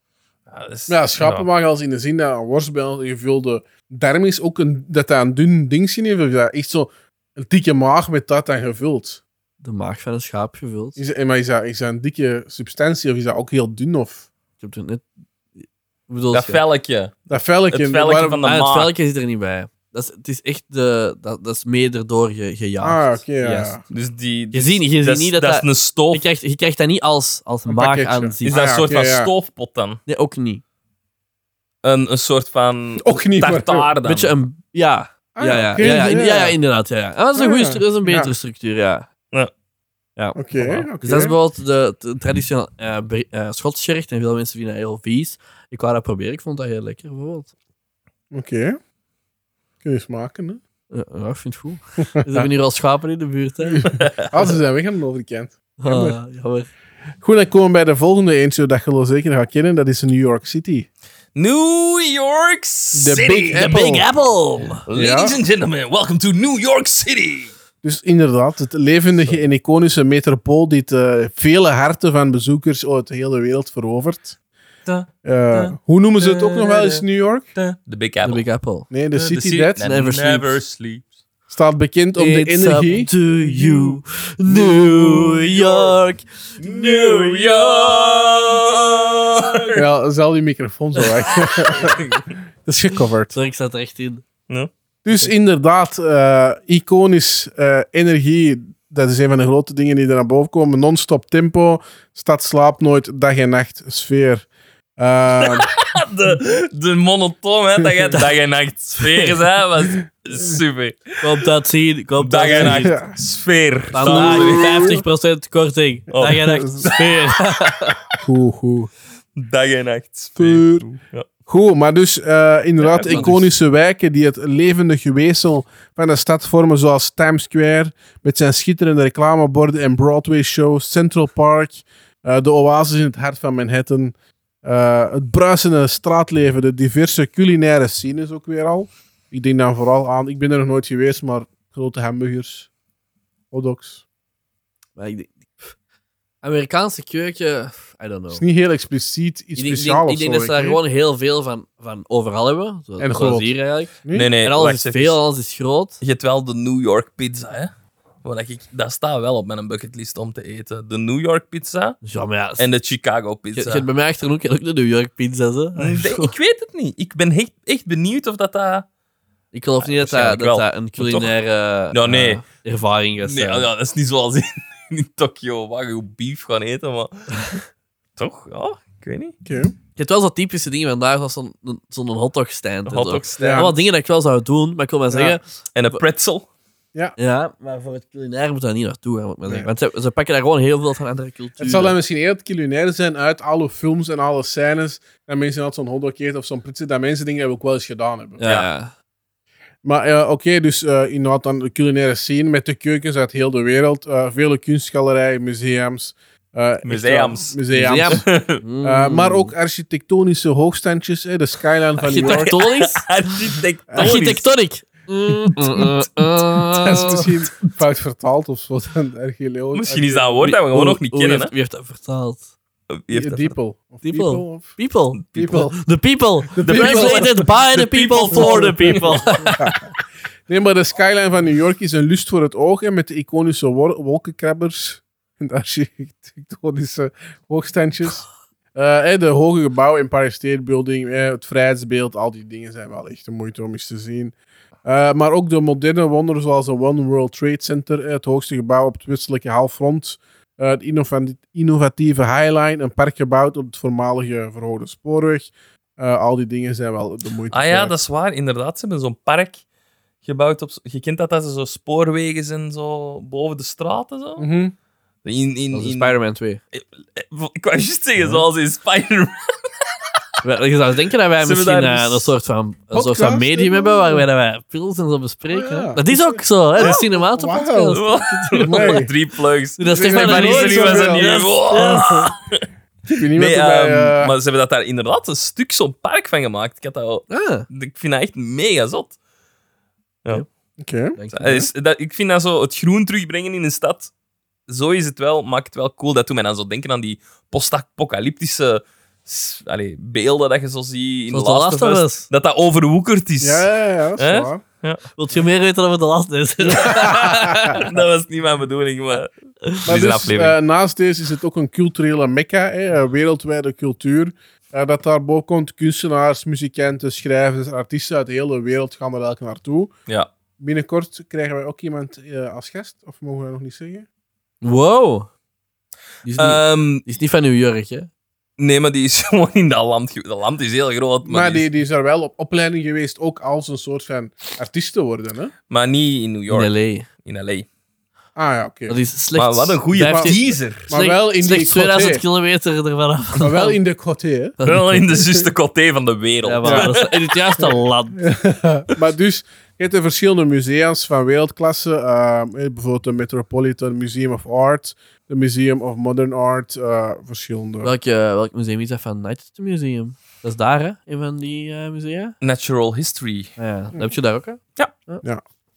Ja, dat is- Ja, schapenmaag als in de zin dat een worstbel een gevulde darm is, ook een, dat dat een dun dingetje heeft. Of dat echt zo een dikke maag met dat dan gevuld. De maag van een schaap gevuld. Is, eh, maar is dat, is dat een dikke substantie of is dat ook heel dun? Of... Ik heb toen net... Bedoel, Dat velletje. Dat velletje. Het velletje waar- van de ah, het maag. velkje zit er niet bij. Dat is, het is echt de... Dat, dat is meer erdoor ge, gejaagd. Ah, oké. ja. Juist. Dus die, Je ziet- je dat ziet is- niet dat dat is dat- een stof. Je, krijgt, je krijgt dat niet als, als Een maag pakketje. aan Is zich. dat Ah, een ja, soort oké, van ja. stoofpot dan? Nee, ook niet. Een, een soort van Ook niet, maar- tartaar dan? Beetje een... Ja, Ah, ja, ja, oké, ja, ja, in- ja, ja, inderdaad. Ja, ja. Ah, dat is een Ah, goede ja. stru- dat is een betere Ja. structuur, ja. Ja. Ja, Oké, voilà. oké. Dus dat is bijvoorbeeld de, de traditioneel eh Bri- eh, Schotse gerecht. En veel mensen vinden dat heel vies. Ik wou dat proberen. Ik vond dat heel lekker, bijvoorbeeld. Oké. Kun je smaken, hè? Ja, ja, ik vind het goed. Dus er zijn hier al schapen in de buurt, hè. Ah, ze zijn weg aan de overkant. Ah, jammer. Goed, dan komen we bij de volgende eentje dat je wel zeker gaat kennen. Dat is New York City. New York City. Big The Apple. Big Apple. Ladies Ja. and gentlemen, welcome to New York City. Dus inderdaad, het levendige en iconische metropool die het, eh, vele harten van bezoekers uit de hele wereld verovert. Da, Eh, hoe noemen ze Eh, het ook nog wel eens New York? The Big De Apple. Big Apple. Nee, de Eh, City ci- Dead Nee, Never never sleeps. staat bekend om de It's eh, energie. up to you, New York. New York. Ja, zal die microfoon zo weg. Dat is gecoverd. Sorry, ik zat er echt in. Dus inderdaad, eh, iconisch eh, energie. Dat is een van de grote dingen die er naar boven komen. Non-stop tempo. Stad slaapt nooit. Dag en nacht. Sfeer. Eh, de, de monotoon, hè, dat je dag en nacht sfeer zijn, was super. Komt dat zien, komt Dag en zien. nacht Ja. sfeer. Vandaag 50% korting. Oh. Dag en nacht sfeer. goed, goed. Dag en nacht Sfeer. sfeer. Ja. Goed, maar dus eh, inderdaad Ja, dat iconische wijken die het levendige weefsel van de stad vormen, zoals Times Square met zijn schitterende reclameborden en Broadway-shows, Central Park, eh, de oases in het hart van Manhattan, eh, het bruisende straatleven, de diverse culinaire scenes ook weer al. Ik denk dan vooral aan, ik ben er nog nooit geweest, maar grote hamburgers, hotdogs. Maar ik denk- pff, Amerikaanse keuken, I don't Het know. is niet heel expliciet iets Oh. Ik denk, ik speciaals denk, of ik denk zo, dat ze daar weet je. gewoon heel veel van, van overal hebben. Zoals, En zoals groot. hier eigenlijk. Nee? Nee, nee, en alles wacht is even. veel, alles is groot. Je hebt wel de New York pizza, hè. Waar dat ik, dat staat wel op mijn bucketlist om te eten. De New York pizza Dus ja, maar ja, en de Chicago je, je pizza. hebt bij mij achter een hoekje ook de New York pizza's. Hè? Nee, ik weet het niet. Ik ben echt, echt benieuwd of dat dat... Ik geloof niet dat dat, waarschijnlijk dat, wel. dat een culinaire Ja, nee. eh, ervaring is. Nee, ja, dat is niet zoals in, in Tokio, waar je beef gaan eten, maar... Toch? Ja, ik weet niet. Oké. Je hebt wel zo typische dingen vandaag, zoals zo'n zo'n hotdog stand. en zo. Hotdog Ja. Allemaal dingen dat ik wel zou doen, maar ik wil maar Ja. zeggen, En een pretzel. Ja, maar voor het culinair moet dat niet naartoe gaan, moet ik maar zeggen. Nee. Want ze, ze pakken daar gewoon heel veel van andere culturen. Het zal dan misschien heel het culinair zijn uit alle films en alle scènes. Dat mensen altijd zo'n hotdog eten of zo'n pizza. Dat mensen dingen hebben ook wel eens gedaan hebben. Ja, Ja. ja. Maar eh, oké, dus eh, inderdaad dan de culinaire scene met de keukens uit heel de wereld. eh, vele kunstgalerijen, museums. eh, echt wel, Museums. museums. Mm. Eh, maar ook architectonische hoogstandjes. eh, de skyline van New York. Architectonisch? Architectonisch. Architectonic. Mm, mm, mm, mm. Dat is dus- misschien fout vertaald of zo. Dan archeoloog- Misschien is dat een woord dat we gewoon Oeh, nog niet oeh, kennen. Wie heeft, wie heeft dat vertaald? hè? Wie Die- heeft dat Diepel. Of Diepel. of- People. Diepel. The people. The people. Translated by the people for the people. Nee, maar de skyline van New York is een lust voor het oog. En met de iconische wor- wolkenkrabbers. En de architectonische hoogstandjes. Eh, eh, de hoge gebouwen, Empire State Building, eh, het vrijheidsbeeld. Al die dingen zijn wel echt de moeite om eens te zien. Eh, maar ook de moderne wonderen zoals de One World Trade Center. eh, het hoogste gebouw op het westelijke halfrond. eh het innova- innovatieve Highline. Een park gebouwd op het voormalige verhoogde spoorweg. Eh, al die dingen zijn wel de moeite Ah ja, waard. dat is waar. Inderdaad, ze hebben zo'n park gebouwd. Op, zo- je kent dat, dat ze zo spoorwegen zijn, zo boven de straten. Zo. Mhm. In, in, Mm. Dat is in- Spider-Man 2. eh, ik wou juist zeggen, zoals in Spider-Man. Wel, Je zou denken dat wij Zullen we misschien daar eh, eens een soort van, een soort podcast van medium doen? hebben waarbij dat wij pils en zo bespreken. Oh, ja. hè? Dat is ook zo, hè? Oh, de cinematische Wauw. podcast. Nee. Drie plugs. Doe dat Ik Stefan ben en er Marie nooit zijn nu zo aan zijn veel. hier. Yes, Wow. yes. Ik weet Nee, niet wat ehm, erbij, eh, maar ze hebben dat daar inderdaad een stuk zo'n park van gemaakt. Ik, had dat al- Ah, ik vind dat echt mega zot. Oké. dank Dat je. is- dat, ik vind dat zo het groen terugbrengen in een stad. Zo is het wel, maakt het wel cool. Dat doet mij dan zo denken aan die post-apocalyptische s- allee, beelden dat je zo ziet in Zoals The The Last of Us. Us. Dat dat overwoekerd is. Ja, ja, ja, dat is Hè? waar. Wilt je meer weten over de last is? dat was niet mijn bedoeling, maar... Maar Deze dus, aflevering. eh, naast deze is het ook een culturele mekka, hè, een wereldwijde cultuur. Eh, dat daar boven komt, kunstenaars, muzikanten, schrijvers, artiesten uit de hele wereld gaan er elk naartoe. Ja. Binnenkort krijgen wij ook iemand eh, als gast, of mogen we dat nog niet zeggen? Wow. Die is, niet, eh, Ehm, die is niet van New York, hè? nee, maar die is gewoon in dat land. ge- Dat land is heel groot, maar, Maar, die is- die, die is er wel op opleiding geweest, ook als een soort van artiest te worden. Hè? maar niet in New York, In L.A. in L.A. Ah ja, oké. Dat is slechts... Maar wat een goede 15 teaser. Maar wel in die slechts 2000 coté. kilometer ervan af. Maar wel in de coté, hè. Wel in de zuste coté van de wereld. Ja, maar dat is in het juiste land. maar dus, je hebt de verschillende musea's van wereldklasse. ehm, eh, bijvoorbeeld het Metropolitan Museum of Art, het Museum of Modern Art, eh, verschillende. Welk, eh, welk museum is dat van? Night at the Museum. Dat is daar, hè? Een van die eh, musea. Natural history. Ah, ja. Dat heb je daar ook, hè?